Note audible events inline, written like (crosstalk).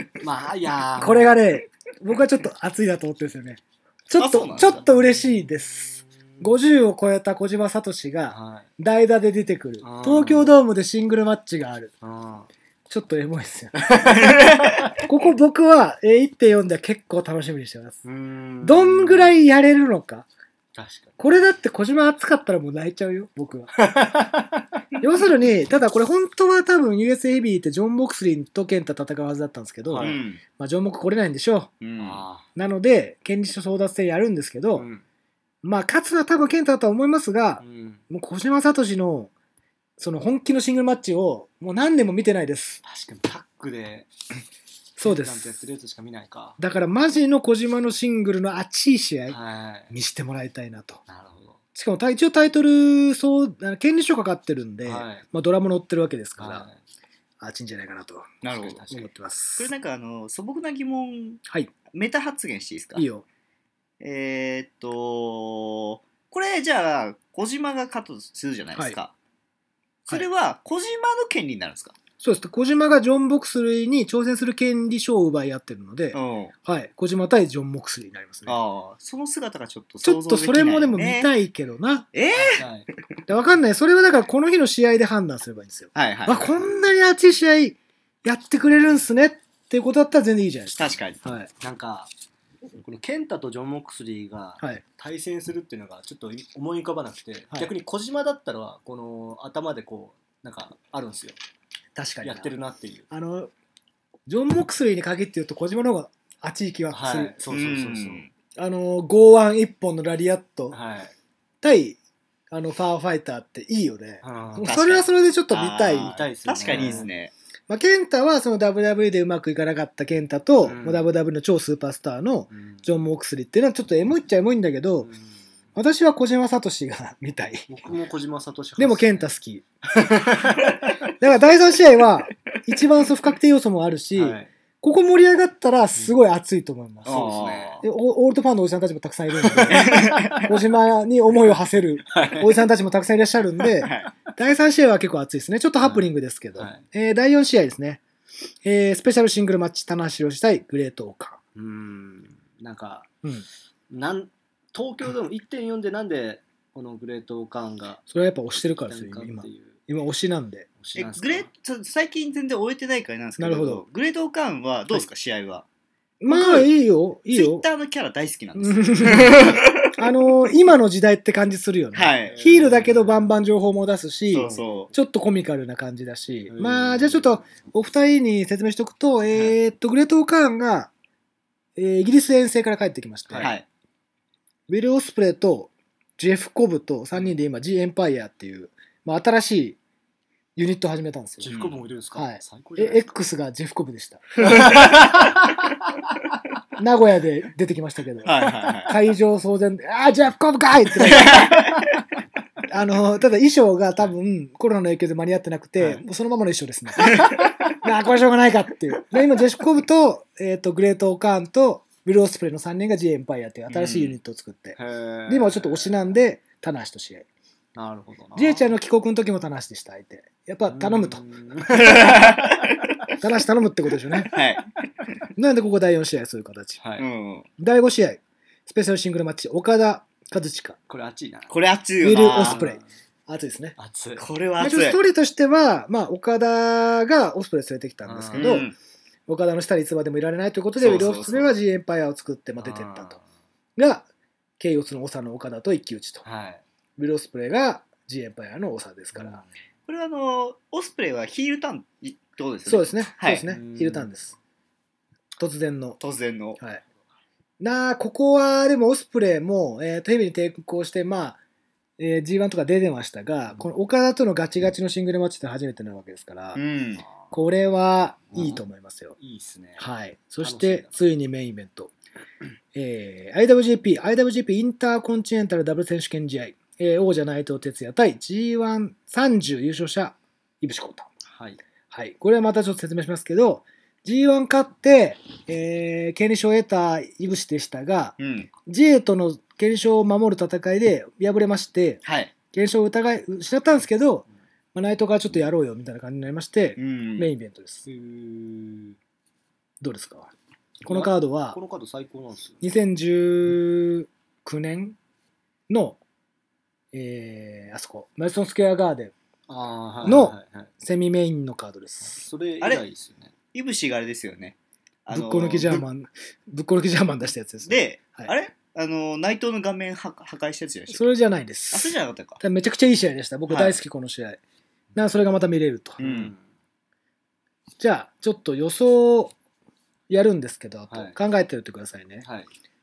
まあ、いやーこれが、ね、僕はちょっと熱いなと思ってるんですよね。ちょっあそうとな、んだちょっと嬉しいです。50を超えた小島聡がはい。代打で出てくるあ。ー東京ドームでシングルマッチがある。うんちょっとエモいです (laughs) よ。ここ僕はえー1.4では結構楽しみにしてます。うーん。どんぐらいいやれるのか。確かこれだって小島熱かったらもう泣いちゃうよ、僕 (laughs) は。要するに、ただこれ本当は多分 US ヘビーってジョン・ボクスリンとケンタ戦うはずだったんですけど、はいうん。まあジョン・ボク来れないんでしょう。うに。ん。あなので、権利書争奪戦やるんですけーど、うんまあ、勝つのは多分健太だとは思いますがう、んもう小島聡のその本気のシングルマッチをもう何年も見てないです。確かにタックでそうでちゃんとやってする。やつしか見ないかだからマジの小島のシングルの熱い試はい合にしてもらいたいなと。なるほどしかもた一応タイトル、そう、あの権利書かかってるんで、はいまあドラム乗ってるわけですから、は熱いんじゃないかなとなるほど。こ確か思っにてます。れなんかあの素朴な疑問、はい、メタ発言していいですかいいよ。えーっと、これじゃあ、小島が勝つとするじゃないですか。それは小島の権利になるんですか、そうです。小島がジョン・ボクスリーに挑戦する権利書を奪い合ってるので、うん。はい、小島対ジョン・ボクスリーになりますね。ああ、その姿がちょっとち想ょっ像とできない、それもでも見い。たいけどな。えーはいでわかんない。それはだからこの日の試合で判断すればいいんですよ。はいはい。あ、こんなに熱い試合やってくれるんすねっていうことだったら全然いいじゃないですか。確かに。はい。なんかこの健太とジョン・モクスリーがはい。対戦するっていうのがちょっと思い浮かばなくて、はい逆に小島だったらはこの頭でこうなんかあるんですよ確かに。やってる。なっていうあの、ジョン・モクスリーに限って言うと小島の方が熱い気はすはる。いそうそうそうそう、んあの、剛腕一本のラリアットはい対、あの、パワーファイターっていいよね。うんもう確かにそれはそれでちょっと見たい。あー見たいですよね確かにいいですね。まあ、ケンタはその WWE でうまくいかなかったケンタと、うんもう WWE の超スーパースターのうんジョン・モクスリーっていうのはちょっとエモいっちゃエモいんだけど、うん私は小島聡が見たい。僕も小島聡でも健太好き。だから第3試合は一番そう不確定要素もあるし、はいここ盛り上がったらすごい熱いと思います。そうですねでオオールドファンのおじさんたちもたくさんいるんで、小島に思いを馳せるおじさんたちもたくさんいらっしゃるんで、 (laughs) はい第3試合は結構熱いですね。ちょっとハプニングですけど。はいえー第4試合ですね。えースペシャルシングルマッチ、棚橋宏対グレートオーカうんなんかー。うん。なん東京でも1.4でなんでこのグレートカーンがそれはやっぱ推してるからなですんよか、っ今て。いう今推しなんで。推しえなんですグかレーちょっと最近全然終えてないからなんですけどなるほどグレートオカンはどうですか、試合はまあいいよ、いいツイッよ。ターのキャラ大好きなんですよ、うんあのー今の時代って感じするよね。はいヒールだけどバンバン情報も出すし、そうそうちょっとコミカルな感じだし、うんまあじゃあちょっとお二人に説明しておくと、えーっと、グレート・オカーンが、えーイギリス遠征から帰ってきまして、はい、ウィル・オスプレイとジェフ・コブと3人で今 G エンパイアっていう、まあ、新しいユニットを始めたんですジェよ。フコブもいるんですか、はい最高じゃないえですか X がジェフ・コブで (laughs) した。名古屋で出てきましたけど。はいはいはい会場騒然で、ああ、ジェフコブかい (laughs) って。あの、ただ衣装が多分コロナの影響で間に合ってなくて、はいもうそのままの衣装ですね。 (laughs) ああ、これしょうがないかっていう。で、今、ジェフコブと、えっ、と、グレート・オカーンと、ウィル・オスプレイの3人が G エンパイアっていう新しいユニットを作って。へーで、今はちょっと推しなんで、棚橋と試合。なるほどなジェイちゃんの帰国の時も棚橋でした、相手。やっぱ頼むとう。ん棚橋頼むってことでしょうね。はい、なんでここ第4試合そういう形。はうい、ん、第5試合、スペシャルシングルマッチ、岡田和親。これ熱いなこれ熱いウィよル・なオスプレイ。熱いですね。熱いこれはまあち熱ょっとストーいリーとしては、まあ、岡田がオスプレイ連れてきたんですけど、うん岡田の下にいつまでもいられないということで、ウそうィそうル・そうオスプレイは G エンパイアを作って、まあ、出てったと。が、慶応の長の岡田と一騎打ちと。はいウィル・オスプレイが G エンパイアの長ですから。これはあのオスプレイはヒールターンってことですそうでよねすね。はいそうですうね。んヒルターンです。突然の。突然のはい。なあ、ここは、でもオスプレイも、えー、テレビに抵抗して、まあ、えー G1 とか出てましたが、この岡田とのガチガチのシングルマッチって初めてなわけですから、うんこれはいいと思いますよ。いいっすねはい。そし楽しみてだ、ついにメインイベント。えー IWGP、IWGP インターコンチネンタルダブル選手権試合、えー王者内藤哲也対 G130 優勝者、イブシコータ。はいはい。これはまたちょっと説明しますけど、G1 勝って、えー、権利賞を得たイブシでしたが、うんジェイとの権利賞を守る戦いで敗れまして、はい権利賞を疑い、失ったんですけどうん、まあ、内藤がちょっとやろうよみたいな感じになりましてう、んメインイベントです。うーどうですかこのカードはこ、のカード最高なんですよ2019年の、えー、あそこ、マイソンスクエアガーデン、あーのはいはいはいセミメインのカードです。それ以来ですよねイブシがあれですよねあぶっのこ抜きジャーぶマン、ぶっこ抜きジャーマン出したやつですね。で、はいあれあの内藤の画面は破壊したやつじゃないですそかれじゃないです。あそれじゃなかったかただめちゃくちゃいい試合でした。僕はい大好き、この試合。なそれがまた見れると。うんじゃあ、ちょっと予想をやるんですけど、あとはい考えておいてくださいね。はい